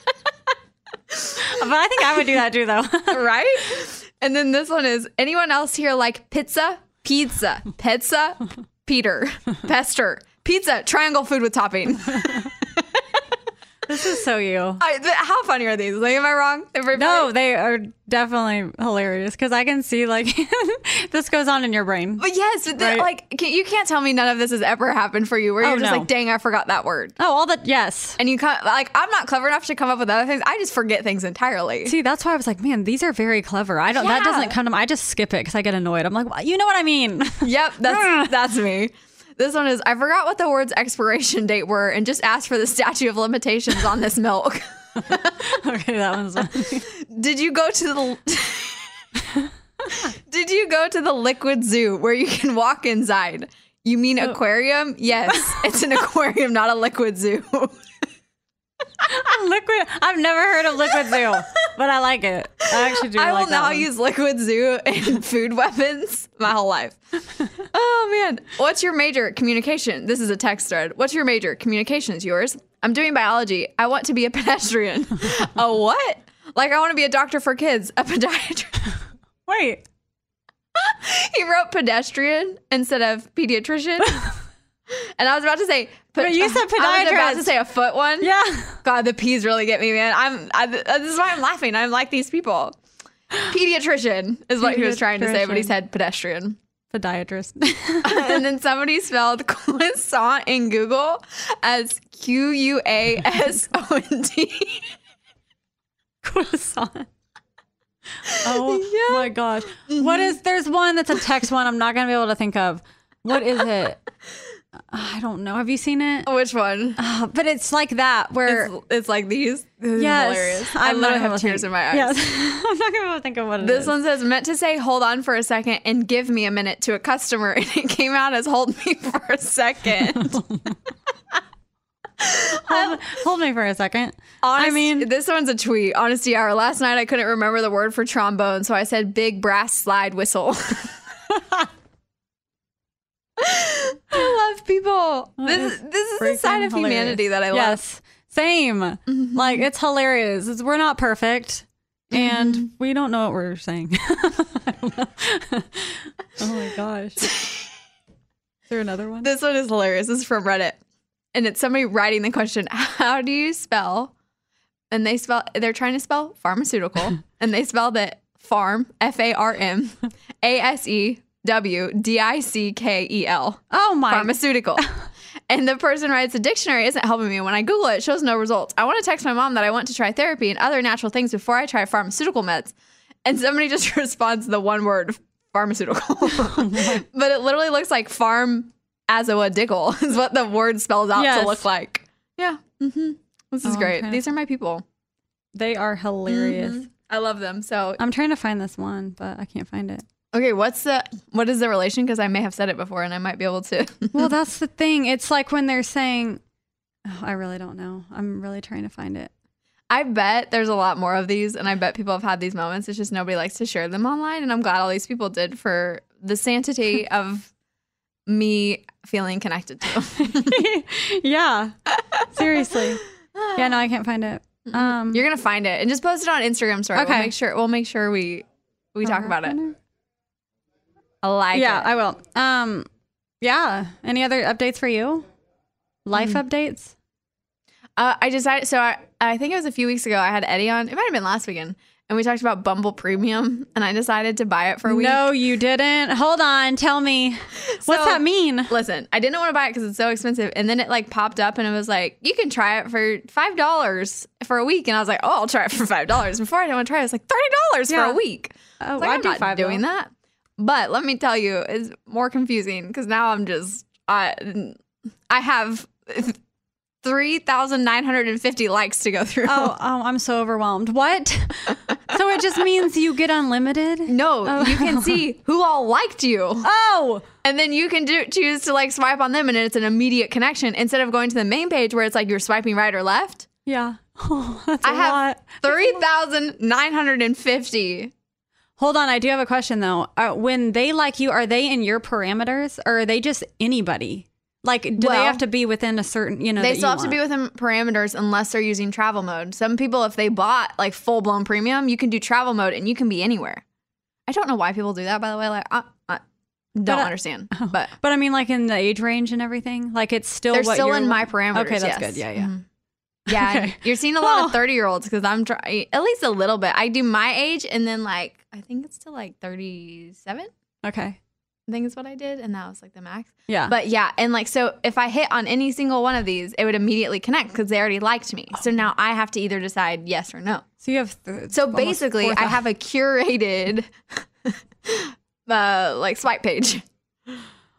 but I think I would do that too, though. right? And then this one is anyone else here like pizza, pizza, pizza, Peter, pester, pizza, triangle food with topping. This is so you. I, th- how funny are these? Like, am I wrong? No, they are definitely hilarious because I can see like this goes on in your brain. But yes, but the, Right. like can, you can't tell me none of this has ever happened for you, where you're Oh, just no. like, dang, I forgot that word. Oh, all that, yes. And you come like, I'm not clever enough to come up with other things. I just forget things entirely. See, that's why I was like, man, these are very clever. I don't. That Yeah. doesn't come to. My, I just skip it because I get annoyed. I'm like, "Well, you know what I mean? Yep, that's that's me. This one is I forgot what the words expiration date were and just asked for the statute of limitations on this milk. okay, that one's. Did you go to the Did you go to the liquid zoo where you can walk inside? You mean Oh. aquarium? Yes, it's an aquarium, not a liquid zoo. liquid. I've never heard of liquid zoo, but I like it. I actually do. I like will that now one. use liquid zoo and food weapons my whole life. Oh man, what's your major? Communication. This is a text thread. What's your major? Communications. Yours? I'm doing biology. I want to be a pedestrian. a what? Like I want to be a doctor for kids. A podiatrist. Wait. he wrote pedestrian instead of pediatrician. And I was about to say, But you said I was about to podiatrist. say a foot one. Yeah. God, the peas really get me, man. I'm. I, uh, this is why I'm laughing. I'm like these people. Pediatrician is what he was trying to say, but he Pediatrician. said pedestrian. Podiatrist. and then somebody spelled croissant in Google as Q U A S O N T. Croissant. Oh my gosh. What Mm-hmm. is there's one that's a text one I'm not gonna be able to think of. What is it? I don't know. Have you seen it? Uh, Which one? but it's like that where it's, it's like these. This is hilarious. yes, I I'm literally not gonna have be able to tears think- in my eyes. Yes, I'm not gonna be able to think of what it is. This one says, meant to say, hold on for a second and give me a minute to a customer. And it came out as hold me for a second. hold, hold me for a second. I mean, this one's a tweet. Honesty hour. Last night I couldn't remember the word for trombone, so I said big brass slide whistle. I love people. This is, this is the side of Freaking humanity that I love. Mm-hmm. Yes, same. Like it's hilarious. It's, we're not perfect, Mm-hmm. and we don't know what we're saying. oh my gosh. Is there another one? This one is hilarious. This is from Reddit. And it's somebody writing the question, how do you spell? And they spell they're trying to spell pharmaceutical. and they spelled it farm, F A R M, A S E W D I C K E L. Oh my pharmaceutical. And the person writes, the dictionary isn't helping me. When I Google it, it shows no results. I want to text my mom that I want to try therapy and other natural things before I try pharmaceutical meds. And somebody just responds the one word pharmaceutical. but it literally looks like farm as a dickle is what the word spells out Yes. to look like. Yeah. hmm This is Oh, I'm great. trying to- These are my people. They are hilarious. Mhm. I love them. So, I'm trying to find this one, but I can't find it. okay, what's the what is the relation because I may have said it before and I might be able to. well, that's the thing. It's like when they're saying, oh, I really don't know. I'm really trying to find it. I bet there's a lot more of these, and I bet people have had these moments. It's just nobody likes to share them online, and I'm glad all these people did for the sanctity of me feeling connected to them. yeah, seriously. Yeah, no, I can't find it. Mm-hmm. Um, You're gonna find it and just post it on Instagram story. Okay. We'll make sure we'll make sure we we talk about it. I like yeah, it. I will. Um, yeah. Any other updates for you? Life Hmm. updates? Uh, I decided. So I, I think it was a few weeks ago. I had Eddie on. It might have been last weekend, and we talked about Bumble Premium, and I decided to buy it for a week. No, you didn't. Hold on. Tell me. What's So- that mean? Listen, I didn't want to buy it because it's so expensive, and then it like popped up, and it was like, you can try it for five dollars for a week, and I was like, oh, I'll try it for five dollars. Before I didn't want to try it, it was like thirty dollars Yeah. for a week. Oh, I was like, I'd I'm do not $5. doing that. But let me tell you, it's more confusing because now I'm just I I have three thousand nine hundred and fifty likes to go through. Oh, oh, I'm so overwhelmed. What? so it just means you get unlimited? No, Oh. you can see who all liked you. Oh, and then you can do, choose to like swipe on them, and it's an immediate connection instead of going to the main page where it's like you're swiping right or left. Yeah. Oh, that's I a have lot. three thousand nine hundred and fifty. Hold on, I do have a question though. Uh, when they like you, are they in your parameters or are they just anybody? Like, do Well, they have to be within a certain, you know, they that still you have to be want? within parameters unless they're using travel mode. Some people, if they bought like full blown premium, you can do travel mode and you can be anywhere. I don't know why people do that. By the way, like I, I don't But I- Oh. understand. But But I mean, like in the age range and everything, like it's still they're what still you're- in my parameters. Okay, that's yes. good. Yeah, yeah. Mhm. Yeah, and Okay. Oh. you're seeing a lot of 30 year olds because I'm trying at least a little bit. I do my age and then like I think it's to like 37. Okay. I think is what I did, and that was like the max. Yeah. Mm-hmm. But yeah, and like so, if I hit on any single one of these, it would immediately connect because they already liked me. So now I have to either decide yes or no. So you have. Th- So almost basically, I 4,000. have a curated, uh, like swipe page. Oh,